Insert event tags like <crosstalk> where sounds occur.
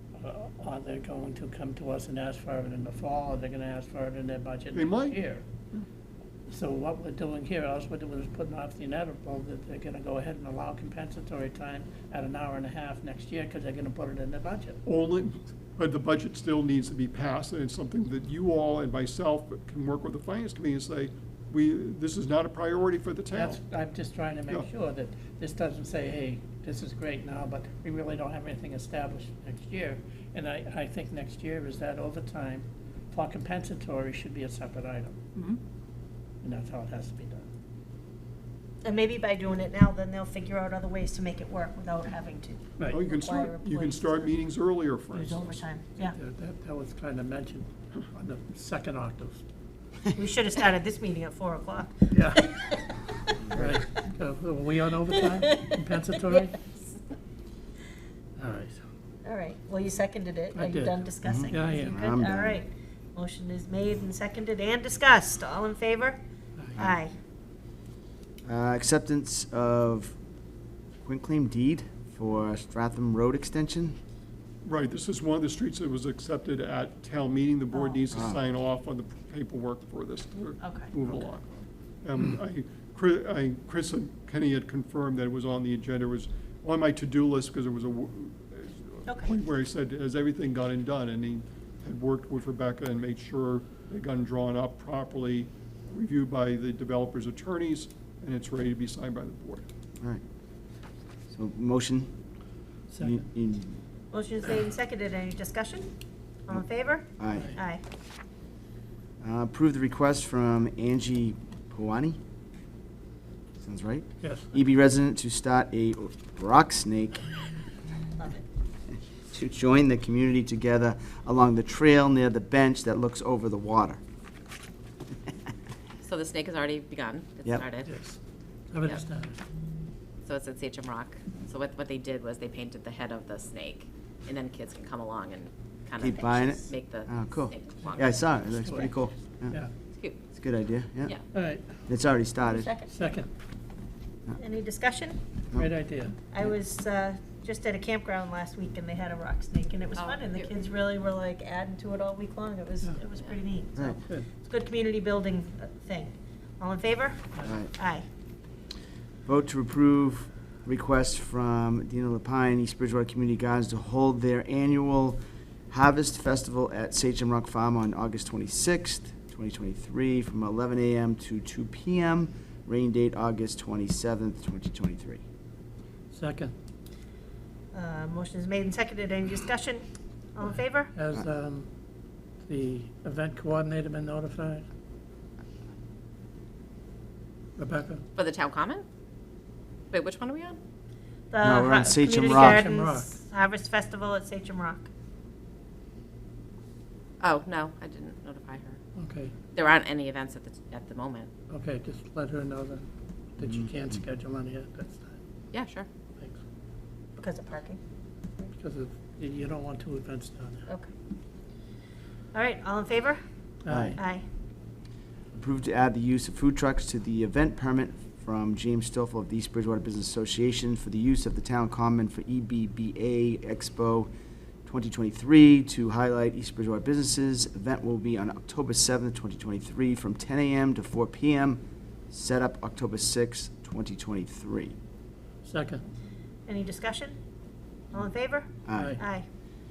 Uh, Are they going to come to us and ask for it in the fall, or they're gonna ask for it in their budget They might. next year? So what we're doing here, all we're doing is putting off the inevitable, that they're gonna go ahead and allow compensatory time at an hour and a half next year, because they're gonna put it in their budget. only, but the budget still needs to be passed, and it's something that you all and myself can work with the finance committee and say, we, this is not a priority for the town. That's, I'm just trying to Yeah. make sure that this doesn't say, hey, this is great now, but we really don't have anything established next year. And I, I think next year is that overtime for compensatory should be a separate item, Mhm. and that's how it has to be done. And maybe by doing it now, then they'll figure out other ways to make it work without having to. Oh, you can Require start, you can employees start to- meetings earlier, for There's instance. overtime, yeah. That- That, that was kind of mentioned on the second octave. We should have started this meeting at four o'clock. <laughs> Yeah. Right, Uh, were we on overtime, <laughs> compensatory? Yes. All right, All right, well, you seconded it. I Are you did. Mm-hmm. done discussing? Yeah, I You am. good? I'm done. All right. Motion is made and seconded and discussed. All in favor? Aye. Uh, Acceptance of quitclaim deed for Stratham Road Extension. Right, this is one of the streets that was accepted at town meeting. The board Oh. needs to Ah. sign off on the paperwork for this to Okay. move along. Um, I, Chri- I, Chris and Kenny had confirmed that it was on the agenda, It was on my to-do list because there was a w- a Okay. point where he said, has everything gotten done? And he had worked with Rebecca and made sure it had gotten drawn up properly, reviewed by the developer's attorneys, and it's ready to be signed by the board. All right. So motion. You- second. you- Motion is made and seconded. Any discussion? All in favor? Aye. Aye. Uh, Approve the request from Angie Pawani. Sounds right. Yes. EB resident to start a rock snake Love it. to join the community together along the trail near the bench that looks over the water. So the snake has already begun, it Yep. started, Yes, I've understood. so it's at CHM Rock. So what, what they did was they painted the head of the snake, and then kids can come along and kind Keep buying it? of make the Oh, cool. snake Yeah, I longer. saw it. It looks pretty cool. Yeah, Yeah, It's cute, it's a good idea, yeah. yeah. all right, It's already started. Second. second, Any discussion? great idea. I was uh, just at a campground last week and they had a rock snake and it was Oh, fun and the cute. kids really were like adding to it all week long. It was, it was pretty neat. So Right. Good. It's a good community building uh, thing. All in favor? All right. Aye. Vote to approve request from Dina Lapine, East Bridgewater Community Gardens to hold their annual Harvest Festival at Sachem Rock Farm on August twenty-sixth, twenty twenty-three, from eleven AM to two PM, rain date August twenty-seventh, twenty twenty-three. Second, Uh, Motion is made and seconded. Any discussion? All in favor? has um, the event coordinator been notified? Rebecca? For the town common? Wait, which one are we on? The No, we're on Ro- Sachem Community Rock. Sachem Gardens Harvest Festival at Sachem Rock. Oh, no, I didn't notify her. Okay, There aren't any events at the, at the moment. okay, just let her know that, that you can't schedule any at that time, Yeah, sure. thanks. Because of parking. Because of, you- you don't want two events down Okay. All right, all in favor? there. Aye. Aye. Approved to add the use of food trucks to the event permit from James Stoffel of the East Bridgewater Business Association for the use of the town common for E EBBA Expo 2023 to highlight East Bridgewater businesses. Event will be on October 7th, 2023, from 10 a.m. to 4 p.m. Set up October 6th, 2023. Second, Any discussion? All in favor? Aye. Aye.